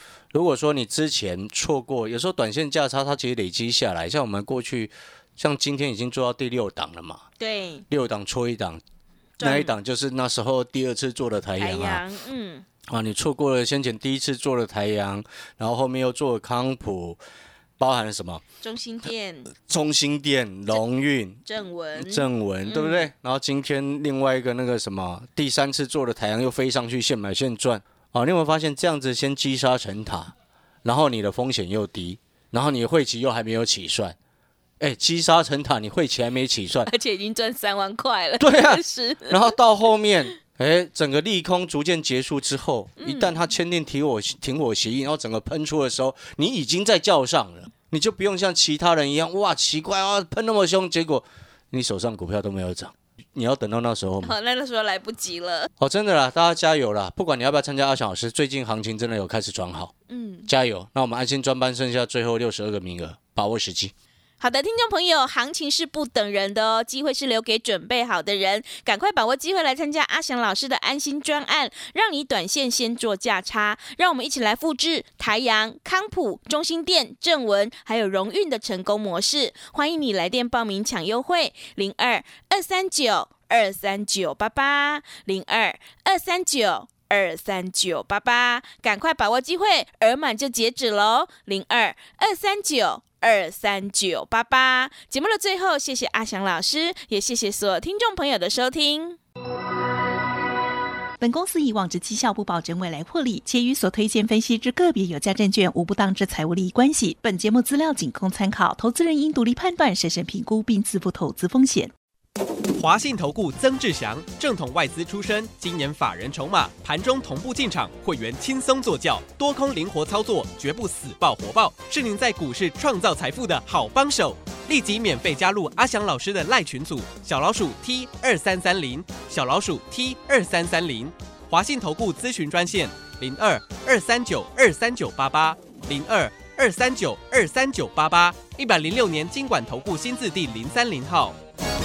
如果说你之前错过，有时候短线价差它其实累积下来，像我们过去，像今天已经做到第六档了嘛，对，六档错一档，那一档就是那时候第二次做的台太阳啊，阳，嗯，啊，你错过了先前第一次做的台阳，然后后面又做了康普，包含了什么？中心店、中心店、龙运、正文，正文，对不对？然后今天另外一个那个什么，第三次做的太阳又飞上去，现买现赚。啊，你有没有发现这样子先击杀成塔，然后你的风险又低，然后你的会期又还没有起算，哎，积沙成塔，你汇期还没起算，而且已经赚三万块了，对啊。是，然后到后面，哎，整个利空逐渐结束之后，一旦他签订停火停火协议，然后整个喷出的时候，你已经在叫上了，你就不用像其他人一样，哇，奇怪啊，喷那么凶，结果你手上股票都没有涨，你要等到那时候吗？好，那个时候来不及了，哦，真的啦，大家加油啦！不管你要不要参加阿翔老师，最近行情真的有开始转好，嗯。加油！那我们安心专班剩下最后六十二个名额，把握时机。好的，听众朋友，行情是不等人的哦，机会是留给准备好的人，赶快把握机会来参加阿翔老师的安心专案，让你短线先做价差。让我们一起来复制台阳、康普、中心店、正文还有荣运的成功模式。欢迎你来电报名抢优惠，零二二三九二三九八八零二二三九。二三九八八，赶快把握机会，额满就截止喽！零二二三九二三九八八。节目的最后，谢谢阿翔老师，也谢谢所有听众朋友的收听。本公司以往之绩效不保证未来获利，且与所推荐分析之个别有价证券无不当之财务利益关系。本节目资料仅供参考，投资人应独立判断、审慎评估并自负投资风险。华信投顾曾志祥，正统外资出身，今年法人筹码，盘中同步进场，会员轻松做教，多空灵活操作，绝不死爆活爆，是您在股市创造财富的好帮手。立即免费加入阿翔老师的赖群组，小老鼠 T 二三三零，小老鼠 T 二三三零，华信投顾咨询专线零二二三九二三九八八零二二三九二三九八八，一百零六年经管投顾新字第零三零号。